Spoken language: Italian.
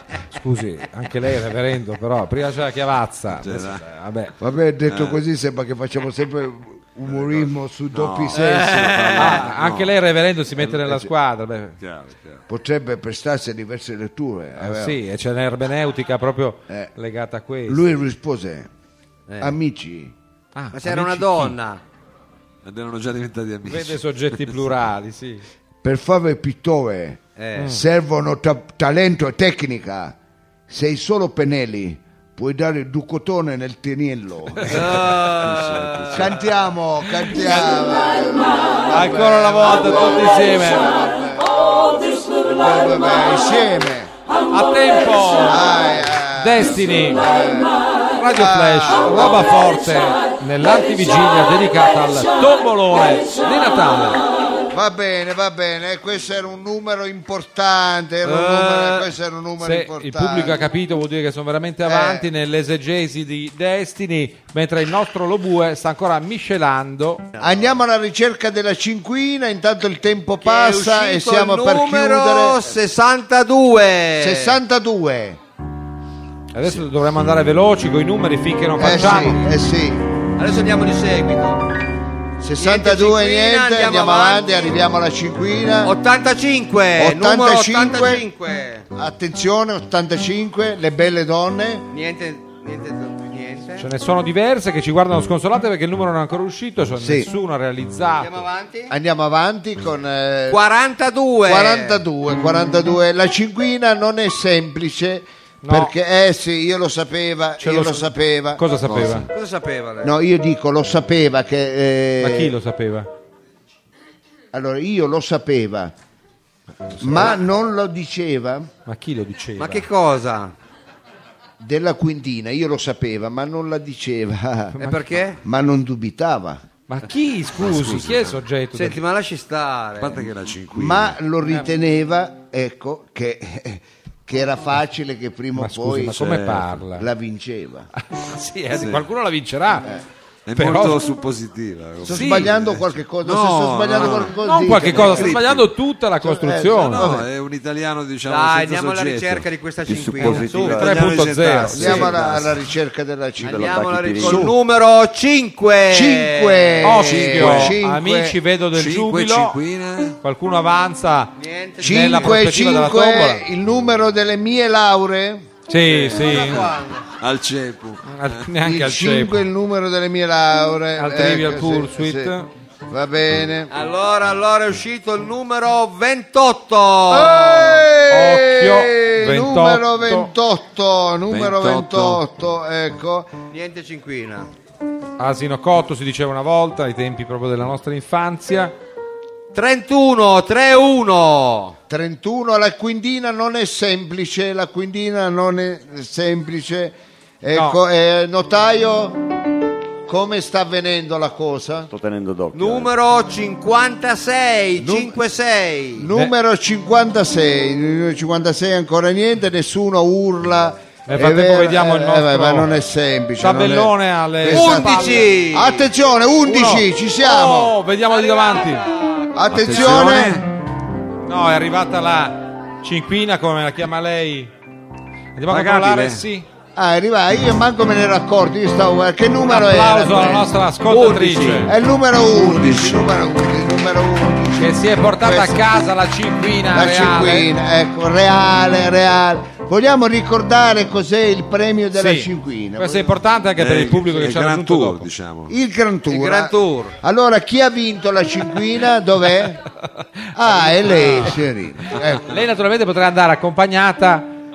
scusi, anche lei è reverendo, però prima c'è la chiavazza. Adesso- eh, C'era. Vabbè. Vabbè, detto così sembra che facciamo sempre umorismo su doppi sensi. Ah, anche lei è reverendo si mette nella squadra. beh. chiaro, chiaro. Potrebbe prestarsi a diverse letture. Eh, aveva- sì, e c'è un'erbeneutica proprio Eh. legata a questo. Lui rispose, Eh. amici, Ah, Ma c'era una amici donna. Ed erano già diventati chi? amici. Vede soggetti plurali, sì. per fare il pittore Eh. servono ta- talento e tecnica. Sei solo Penelli, puoi dare il ducotone nel teniello. Ah. cantiamo, cantiamo. Ancora una volta tutti insieme. Vabbè, insieme. A tempo! Dai, eh. Destiny, Radio Flash, roba forte nell'antivigilia dedicata al tombolone di Natale. Va bene, va bene. Questo era un numero importante. Era un numero, questo era un numero Ah. Se importante. il pubblico ha capito vuol dire che sono veramente avanti Eh. nell'esegesi di Destiny, mentre il nostro Lobue sta ancora miscelando. Andiamo alla ricerca della cinquina. Intanto il tempo Che è passa e uscito siamo il per numero chiudere. 62. 62. Adesso dovremmo andare veloci con i numeri finché non Eh facciamo. sì, eh sì. Adesso andiamo di seguito. 62 niente, Niente, cinquina, andiamo, andiamo avanti. avanti. arriviamo alla cinquina. 85, 85. numero 85. Attenzione, 85, le belle donne. Niente, niente, niente. Ce ne sono diverse che ci guardano sconsolate perché il numero non è ancora uscito, cioè Sì. nessuno ha Andiamo realizzato. avanti. Andiamo avanti con eh, 42. 42, 42. La cinquina non è semplice No. perché eh sì, io lo sapeva, Ce io lo, lo sa- sapeva. Cosa sapeva? Cosa sapeva lei? No, io dico lo sapeva che eh, Ma chi lo sapeva? Allora, io lo sapeva. Ma non lo diceva Ma chi lo diceva? Ma che cosa? della quindina, io lo sapeva, ma non la diceva, E perché? ma non dubitava. Ma chi, scusi, chi è il soggetto? Senti, ma lasci stare. A parte che era 5. ma lo Eh. riteneva ecco che, che era facile che prima Ma o scusi, poi ma come parla? la Eh, vinceva Sì, eh, qualcuno la vincerà. È Però- molto suppositiva. sto Sì. sbagliando qualche cosa se No, sto sbagliando no. qualche cosa Non qualche ditemi. cosa, sta sbagliando tutta Cioè, la eh, costruzione. No, è un italiano, diciamo, Dai, senza andiamo alla soggetto. ricerca di questa Il cinquina. suppositivo. Su, Andiamo a 3.0. risentarsi. andiamo alla, Sì, alla ricerca della città Andiamo alla Su. col numero Eh. 5. 5 Occhio, Oh, amici, vedo del Cinque, giubilo. cinquina. Qualcuno avanza. Niente. Nella prospettiva della tombola. il numero delle mie lauree Sì, sì. Al cepu. Al- Neanche il al cepo. 5 è il numero delle mie lauree Ecco, Al Trivial sì, Pursuit. sì. va bene Allora, allora è uscito il numero 28. Eh. Ehi, Ah, Occhio, 28, numero 28, numero 28, 28, ecco. Niente cinquina. Asino cotto si diceva una volta, ai tempi proprio della nostra infanzia. 31, 31. 31, la quindina non è semplice, la quindina non è semplice. Ecco, No. eh, notaio, come sta avvenendo la cosa? Sto tenendo d'occhio. Numero 56, 56. Numero 56, numero 56 ancora niente, nessuno urla. Nel frattempo Eh, vediamo il eh, nostro ma non è semplice. non è- tabellone alle Questa- Undici. Attenzione, 11, ci siamo. Oh, vediamo di davanti. Attenzione. No, è arrivata la Cinquina, come la chiama lei? Andiamo a Pagabile. controllare, sì. Ah, arriva, io manco me ne ero accorto, io stavo... eh, Che numero era? Applauso alla questo? nostra ascoltatrice È il numero 11, numero 11, numero 11. che si è portata a Questo- casa la cinquina La reale. cinquina, ecco, reale, reale. Vogliamo ricordare cos'è il premio della Sì. cinquina? Questo è importante anche per il pubblico che il ci ha Eh, Gran raggiunto Tour, dopo. diciamo. Il Gran Tour. ah. Il Gran Tour. Allora, chi ha vinto la cinquina? Dov'è? Ah, è lei, signorina. Ecco, Lei naturalmente potrà andare accompagnata